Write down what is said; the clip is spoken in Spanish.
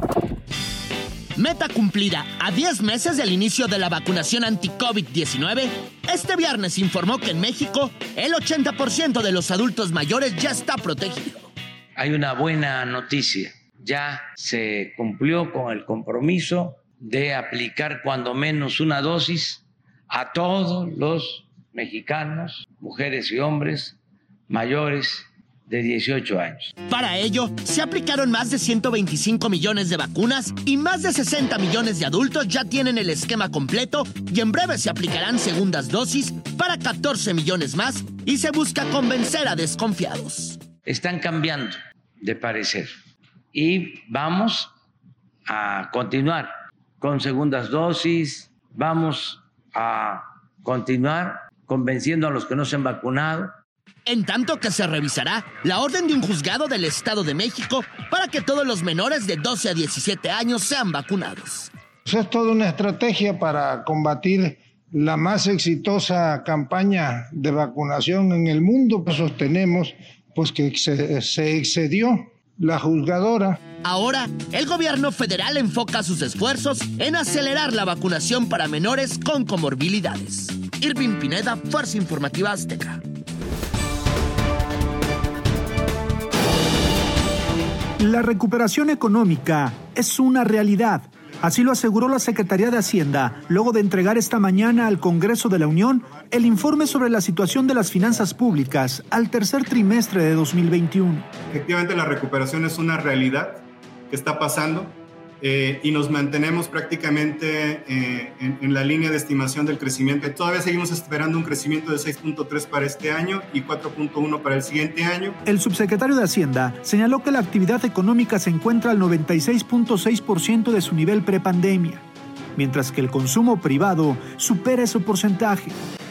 Meta cumplida a 10 meses del inicio de la vacunación anti-COVID-19, este viernes informó que en México el 80% de los adultos mayores ya está protegido. Hay una buena noticia. Ya se cumplió con el compromiso de aplicar cuando menos una dosis a todos los mexicanos, mujeres y hombres mayores de 18 años. Para ello, se aplicaron más de 125 millones de vacunas y más de 60 millones de adultos ya tienen el esquema completo y en breve se aplicarán segundas dosis para 14 millones más y se busca convencer a desconfiados. Están cambiando de parecer y vamos a continuar con segundas dosis, vamos a continuar convenciendo a los que no se han vacunado en tanto que se revisará la orden de un juzgado del Estado de México para que todos los menores de 12 a 17 años sean vacunados. es toda una estrategia para combatir la más exitosa campaña de vacunación en el mundo. Pues sostenemos pues, que se, se excedió la juzgadora. Ahora, el gobierno federal enfoca sus esfuerzos en acelerar la vacunación para menores con comorbilidades. Irving Pineda, Fuerza Informativa Azteca. La recuperación económica es una realidad. Así lo aseguró la Secretaría de Hacienda luego de entregar esta mañana al Congreso de la Unión el informe sobre la situación de las finanzas públicas al tercer trimestre de 2021. Efectivamente, la recuperación es una realidad que está pasando eh, y nos mantenemos prácticamente eh, en, la línea de estimación del crecimiento. Todavía seguimos esperando un crecimiento de 6.3 para este año y 4.1 para el siguiente año. El subsecretario de Hacienda señaló que la actividad económica se encuentra al 96.6% de su nivel prepandemia, mientras que el consumo privado supera ese porcentaje.